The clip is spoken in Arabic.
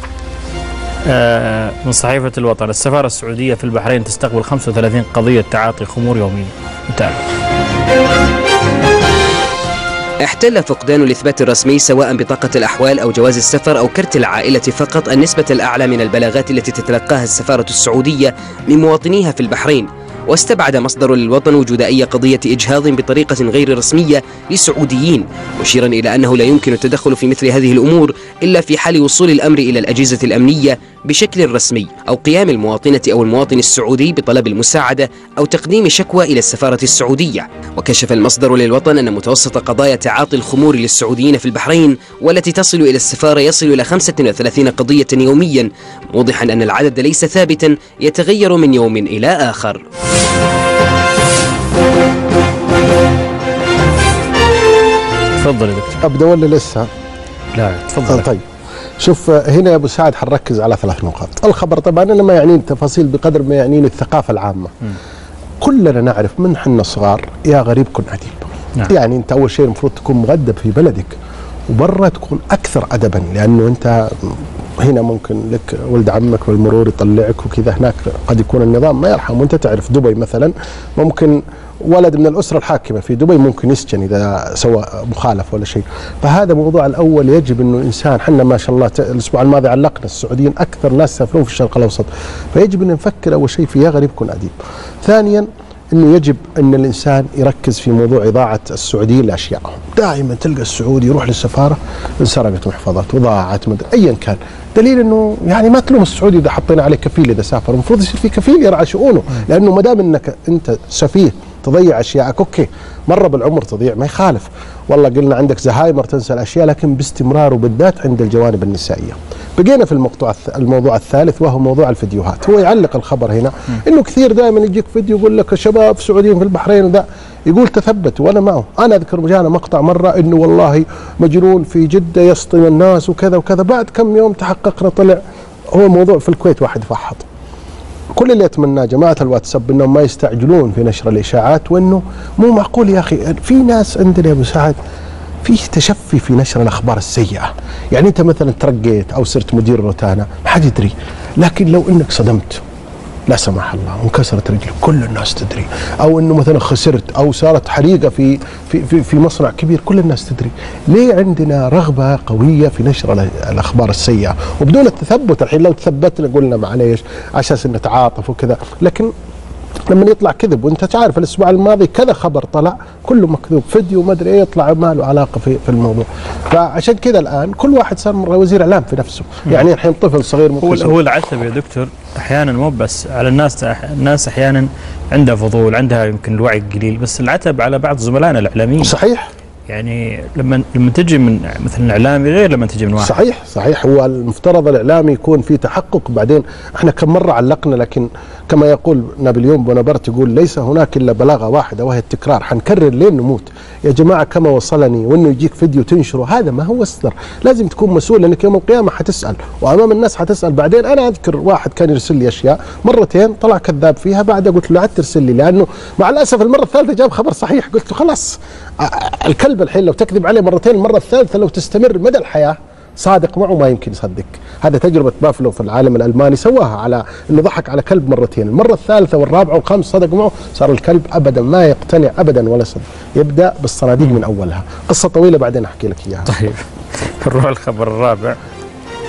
آه، من صحيفة الوطن السفارة السعودية في البحرين تستقبل 35 قضية تعاطي خمور يوميا نتابع احتل فقدان الإثبات الرسمي سواء بطاقة الأحوال أو جواز السفر أو كرت العائلة فقط النسبة الأعلى من البلاغات التي تتلقاها السفارة السعودية من مواطنيها في البحرين. واستبعد مصدر للوطن وجود أي قضية إجهاض بطريقة غير رسمية للسعوديين مشيرا إلى أنه لا يمكن التدخل في مثل هذه الأمور إلا في حال وصول الأمر إلى الأجهزة الأمنية بشكل رسمي أو قيام المواطنة أو المواطن السعودي بطلب المساعدة أو تقديم شكوى إلى السفارة السعودية. وكشف المصدر للوطن أن متوسط قضايا تعاطي الخمور للسعوديين في البحرين والتي تصل إلى السفارة يصل إلى 35 قضية يوميا موضحا أن العدد ليس ثابتا يتغير من يوم إلى آخر. تفضل يا دكتور. أبدأ ولا لسه؟ لا تفضل. طيب. شوف هنا يا أبو سعد حنركز على ثلاث نقاط، الخبر طبعا أنا ما يعنيني التفاصيل بقدر ما يعنيني الثقافة العامة. كلنا نعرف من حنا صغار يا غريب كن أديب. نعم. يعني أنت أول شيء المفروض تكون مؤدب في بلدك وبرا تكون أكثر ادبا لأنه أنت هنا ممكن لك ولد عمك بالمرور يطلعك وكذا هناك قد يكون النظام ما يرحم وانت تعرف دبي مثلا ممكن ولد من الأسرة الحاكمة في دبي ممكن يسجن إذا سوى مخالفه ولا شيء. فهذا موضوع الأول يجب إنه الإنسان حنا ما شاء الله الأسبوع الماضي علقنا السعوديين أكثر ناس يسافرون في الشرق الأوسط فيجب إن نفكر أول شيء في يا غريب كن أديب. ثانيا إنه يجب إن الإنسان يركز في موضوع إضاعة السعوديين لاشيائهم، دائما تلقى السعودي يروح للسفارة انسرقت محفظته وضاعت مدري ايا كان، دليل إنه يعني ما تلوم السعودي إذا حطينا عليه كفيل إذا سافر، المفروض يصير في كفيل يرعى شؤونه، لأنه ما دام إنك أنت سفيه تضيع اشيائك أوكي مرة بالعمر تضيع ما يخالف. والله قلنا عندك زهايمر تنسى الأشياء لكن باستمرار وبالذات عند الجوانب النسائية. بقينا في المقطوع الموضوع الثالث وهو موضوع الفيديوهات. هو يعلق الخبر هنا إنه كثير دائما يجيك فيديو يقول لك شباب سعوديين في البحرين وذا يقول تثبت وأنا معه. أنا أذكر جانا مقطع مرة إنه والله مجنون في جدة يسطم الناس وكذا وكذا. بعد كم يوم تحققنا طلع هو موضوع في الكويت واحد فحط. كل اللي أتمناه جماعة الواتساب إنهم ما يستعجلون في نشر الإشاعات وإنه مو معقول يا أخي. في ناس عندنا يا أبو سعد في تشفي في نشر الأخبار السيئة، يعني أنت مثلا ترقيت أو صرت مدير روتانا ما حد يدري، لكن لو إنك صدمت لا سمح الله وانكسرت رجلك كل الناس تدري. أو إنه مثلا خسرت أو صارت حريقة في في في, في مصنع كبير كل الناس تدري. ليه عندنا رغبة قوية في نشر ال- الأخبار السيئة؟ وبدون التثبت الحين لو تثبتنا قلنا معليش على أساس نتعاطف وكذا. لكن لما يطلع كذب وانت تعرف الأسبوع الماضي كذا خبر طلع كله مكذوب فيديو ما أدري إيه يطلع ما له علاقة في, في الموضوع. فعشان كذا الآن كل واحد صار مره وزير إعلام في نفسه. يعني الحين طفل صغير هو هو العتب يا دكتور أحيانا مو بس على الناس الناس أحيانا عندها فضول عندها يمكن الوعي قليل بس العتب على بعض زملائنا الإعلاميين. صحيح. يعني لما لما تجي من مثلا إعلامي غير لما تجي من واحد. صحيح صحيح. هو المفترض الإعلامي يكون في تحقق. بعدين إحنا كم مرة علقنا لكن كما يقول نابليون بونابرت يقول ليس هناك إلا بلاغة واحدة وهي التكرار. حنكرر لين نموت. يا جماعة كما وصلني وإنه يجيك فيديو تنشره هذا ما هو اصدر لازم تكون مسؤول لأنك يوم القيامة حتسأل. وأمام الناس حتسأل. بعدين أنا أذكر واحد كان يرسل لي أشياء. مرتين طلع كذاب فيها. بعدها قلت له لا ترسل لي لأنه مع الأسف المرة الثالثة جاب خبر صحيح. قلت له خلاص آه، الكلب الحين لو تكذب عليه مرتين المرة الثالثة لو تستمر مدى الحياة صادق معه ما يمكن يصدق. هذا تجربة بافلو في العالم الألماني سواها على أنه ضحك على كلب مرتين. المرة الثالثة والرابعة والخامسة صدق معه صار الكلب أبدا ما يقتنع أبدا ولا صدق. يبدأ بالصناديق من أولها. قصة طويلة بعدين أحكي لك إياها. طيب. نروح الخبر الرابع.